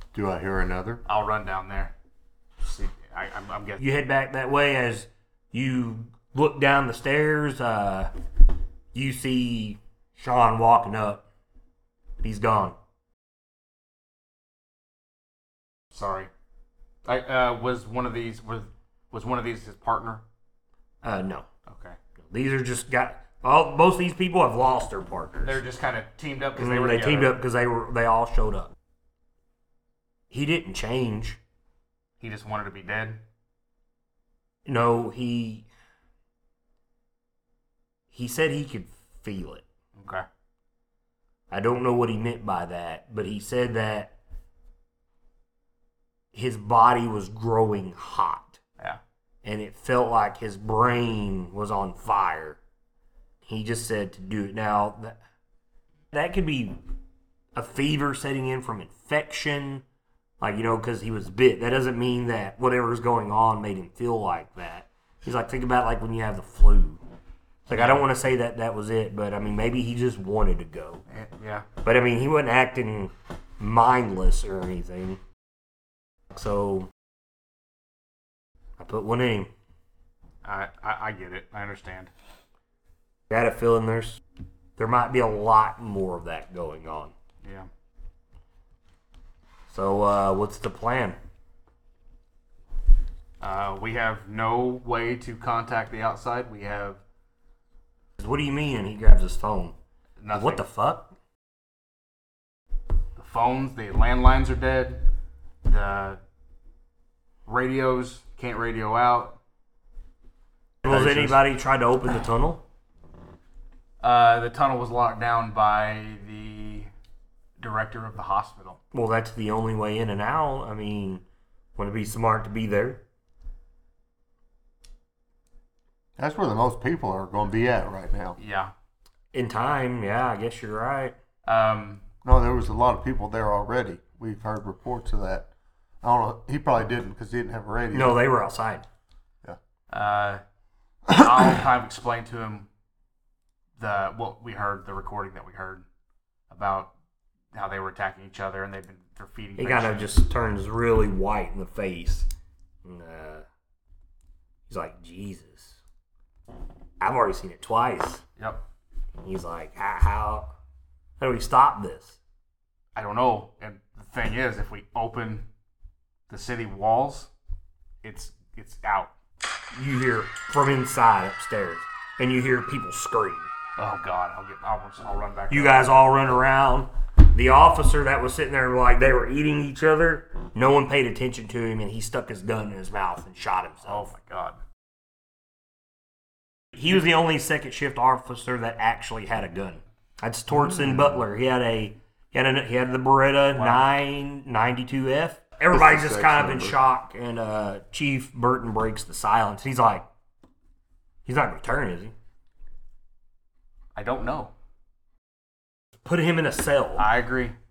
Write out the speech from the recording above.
Do I hear another? I'll run down there. See, I, I'm, I'm guessing. you head back that way as you look down the stairs uh, you see sean walking up he's gone Sorry. I uh, was one of these was was one of these his partner. uh, no Okay. these are just got all most of these people have lost their partners They're just kind of teamed up because And they Mm, they, were together. teamed up because they were they all showed up he didn't change He just wanted to be dead. no he he said he could feel it Okay. I don't know what he meant by that, but he said that his body was growing hot Yeah. and it felt like his brain was on fire. He just said to do it. Now, that, that could be a fever setting in from infection, like, you know, because he was bit. That doesn't mean that whatever was going on made him feel like that. He's like, think about like when you have the flu. Like, I don't want to say that that was it, but I mean, maybe he just wanted to go. Eh, Yeah. But I mean, he wasn't acting mindless or anything. So I put one in. I, I I get it. I understand. Got a feeling there's there might be a lot more of that going on. Yeah. So uh, what's the plan? Uh, we have no way to contact the outside. We have What do you mean? And he grabs his phone. nothing. What the fuck? the phones, the landlines are dead. The radios can't radio out. Was Pages. anybody tried to open the tunnel? Uh, the tunnel was locked down by the director of the hospital. Well, that's the only way in and out. I mean, wouldn't it be smart to be there? That's where the most people are going to be at right now. Yeah. In time, yeah, I guess you're right. Um, No, there was a lot of people there already. We've heard reports of that. I don't know. He probably didn't because he didn't have a radio. No, they were outside. uh, I'll kind of explain to him the what we heard, the recording that we heard about how they were attacking each other and they've been they're feeding. He kind of patients. just turns really white in the face. And, uh, he's like, Jesus. I've already seen it twice. Yep. And he's like, how, how, how do we stop this? I don't know. And the thing is, if we open the city walls, it's it's out. You hear from inside upstairs, and you hear people scream. Oh God! I'll get. I'll, I'll run back. You up. guys all run around. The officer that was sitting there like they were eating each other, no one paid attention to him, and he stuck his gun in his mouth and shot himself. Oh my God! He was the only second shift officer that actually had a gun. That's Hmm. Torsten Butler. He had a he had a, he had the Beretta nine ninety two F. Everybody's This is just kind of in excellent. shock, and uh, Chief Burton breaks the silence. He's like, he's not going to turn, is he? I don't know. Put him in a cell. I agree.